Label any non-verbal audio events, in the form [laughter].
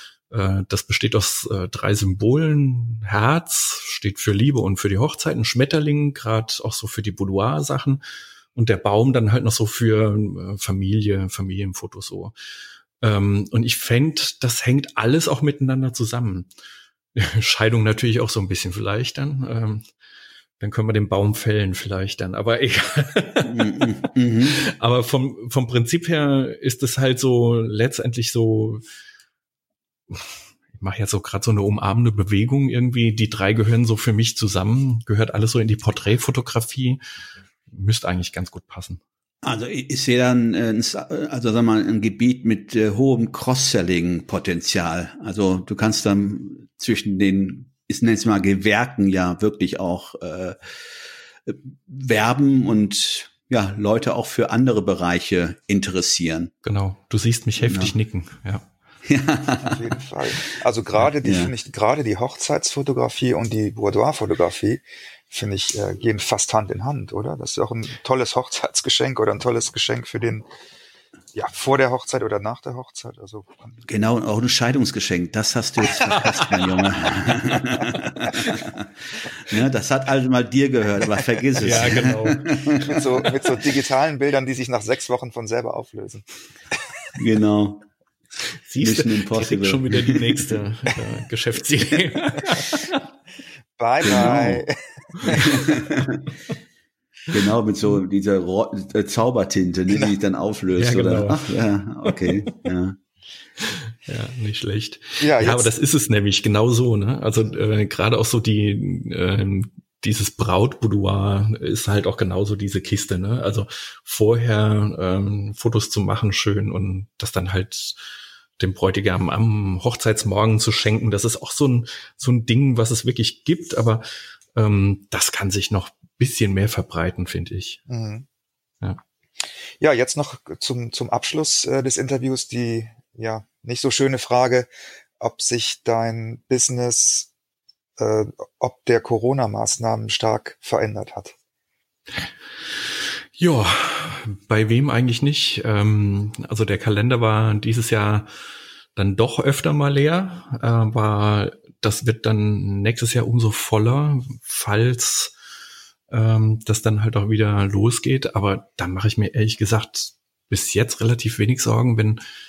das besteht aus äh, drei Symbolen. Herz steht für Liebe und für die Hochzeit, ein Schmetterling, gerade auch so für die Boudoir-Sachen. Und der Baum dann halt noch so für äh, Familie, Familienfotos so. Ähm, und ich fände, das hängt alles auch miteinander zusammen. [laughs] Scheidung natürlich auch so ein bisschen vielleicht dann. Ähm, dann können wir den Baum fällen vielleicht dann, aber [laughs] egal. Mhm. aber vom, vom Prinzip her ist es halt so letztendlich so, ich mache jetzt so gerade so eine umarmende Bewegung irgendwie. Die drei gehören so für mich zusammen, gehört alles so in die Porträtfotografie. Müsste eigentlich ganz gut passen. Also ich sehe dann ein, also sag mal, ein Gebiet mit äh, hohem Cross-Selling-Potenzial. Also du kannst dann zwischen den, ich nenne es mal Gewerken ja wirklich auch äh, werben und ja Leute auch für andere Bereiche interessieren. Genau. Du siehst mich heftig ja. nicken. Ja. Auf jeden Fall. Also gerade die, ja. finde ich, gerade die Hochzeitsfotografie und die Boudoir-Fotografie, finde ich, äh, gehen fast Hand in Hand, oder? Das ist auch ein tolles Hochzeitsgeschenk oder ein tolles Geschenk für den, ja, vor der Hochzeit oder nach der Hochzeit. Also genau, auch ein Scheidungsgeschenk. Das hast du jetzt verpasst, mein Junge. ja, [laughs] das hat also mal dir gehört, aber vergiss es. Ja, genau. mit, so, mit so digitalen Bildern, die sich nach sechs Wochen von selber auflösen. genau. Siehst du, direkt schon wieder die nächste [laughs] äh, Geschäftsidee. bye, bye. Genau. [laughs] genau, mit so dieser Ro äh, Zaubertinte, ne, genau. die sich dann auflöst. Ja, genau. oder? Ach, ja, okay. Ja. [laughs] Ja, nicht schlecht. Ja, ja aber das ist es nämlich genau so. Ne? Also äh, gerade auch so die äh, dieses Brautboudoir ist halt auch genauso diese Kiste. Ne? Also vorher ähm, Fotos zu machen schön und das dann halt dem Bräutigam am Hochzeitsmorgen zu schenken. Das ist auch so ein, so ein Ding, was es wirklich gibt, aber ähm, das kann sich noch bisschen mehr verbreiten, finde ich. Mhm. Ja. Ja, jetzt noch zum, zum Abschluss äh, des Interviews die ja nicht so schöne Frage, ob sich dein Business, äh, ob der Corona-Maßnahmen stark verändert hat. Ja, bei wem eigentlich nicht? Ähm, also der Kalender war dieses Jahr dann doch öfter mal leer, aber das wird dann nächstes Jahr umso voller, falls ähm, das dann halt auch wieder losgeht. Aber da mache ich mir ehrlich gesagt bis jetzt relativ wenig Sorgen, wenn